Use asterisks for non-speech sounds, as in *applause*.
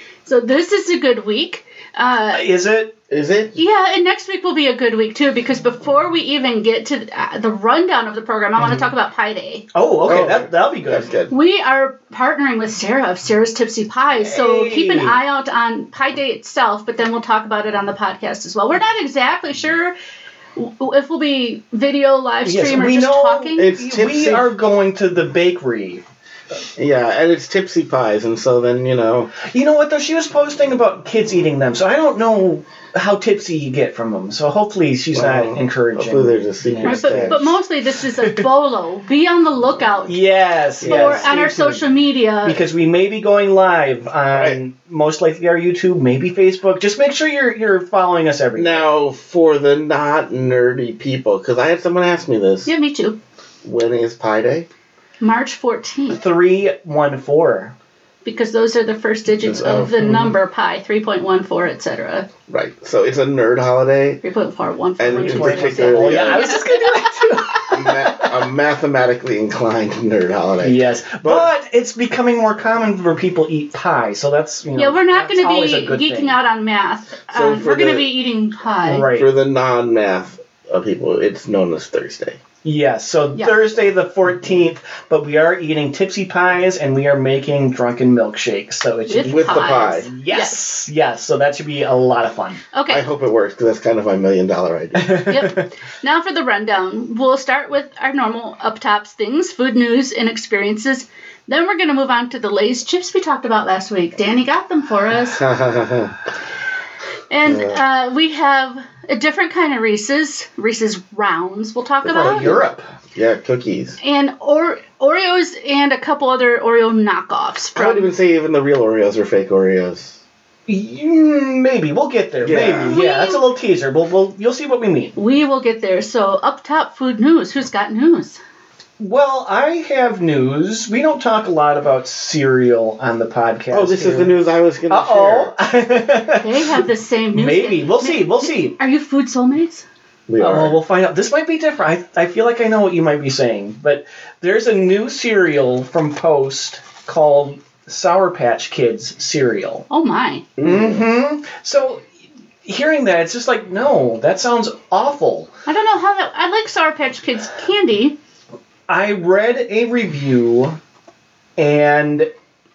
So, this is a good week. Uh, Is it? is it? yeah, and next week will be a good week too because before we even get to uh, the rundown of the program, I want Mm-hmm. to talk about Pie Day. Oh, okay. Oh, that that'll be good. That's good. We are partnering with Sarah of Sarah's Tipsy Pie, so Hey. keep an eye out on Pie Day itself, but then we'll talk about it on the podcast as well. We're not exactly sure w- if we'll be video, live Yes, stream, or we just know talking. it's We tipsy. are going to the bakery. Yeah, and it's tipsy pies, and so then you know. You know what though? She was posting about kids eating them, so I don't know how tipsy you get from them. So hopefully she's Well, not encouraging. hopefully there's a secret Right, but, Yes. but mostly this is a bolo. Be on the lookout Yes, for yes. on our seriously. social media. Because we may be going live on Right. most likely our YouTube, maybe Facebook. Just make sure you're you're following us everywhere. Now for the not nerdy people, because I had someone ask me this: yeah, me too. When is Pie Day? March 14th, Three one four. because those are the first digits That's of the number pi 3.14, etc. Right. So it's a nerd holiday, 3.41. and in 14, particular, Oh etc. yeah, I was just gonna do that too. a, ma- a mathematically inclined nerd holiday. Yes, but, But- it's becoming more common for people eat pie, so that's you know. Yeah, we're not that's going to always a be good geeking thing. out on math. So um, for we're going to the- be eating pie. Right. For the non-math uh, people, it's known as Thursday. Yes. So Yeah. Thursday the fourteenth, but we are eating tipsy pies and we are making drunken milkshakes. So it should With be. With the pies. pie. Yes, yes. So that should be a lot of fun. I Okay, hope it works because that's kind of my million-dollar idea. *laughs* *laughs* Yep. now for the rundown. We'll start with our normal up tops things, food news and experiences. Then we're going to move on to the Lay's chips we talked about last week. Danny got them for *laughs* us. And uh, we have a different kind of Reese's, Reese's rounds we'll talk Oh, about. Europe. yeah, cookies. And or- Oreos and a couple other Oreo knockoffs I would from even say even the real Oreos are fake Oreos. Mm, Maybe we'll get there. Yeah. Maybe. Yeah, that's a little teaser. We'll, we'll you'll see what we mean. we will get there. So up top food news. Who's got news? Well, I have news. We don't talk a lot about cereal on the podcast. Oh, this is the news I was going to Uh share. *laughs* oh. They have the same news. Maybe we'll see. We'll see. Are you food soulmates? We Oh, are. well, we'll find out. This might be different. I, I feel like I know what you might be saying, but there's a new cereal from Post called Sour Patch Kids cereal. Oh my. Mm-hmm. So hearing that, it's just like, no, that sounds awful. I don't know how that. I like Sour Patch Kids candy. *laughs* I read a review, and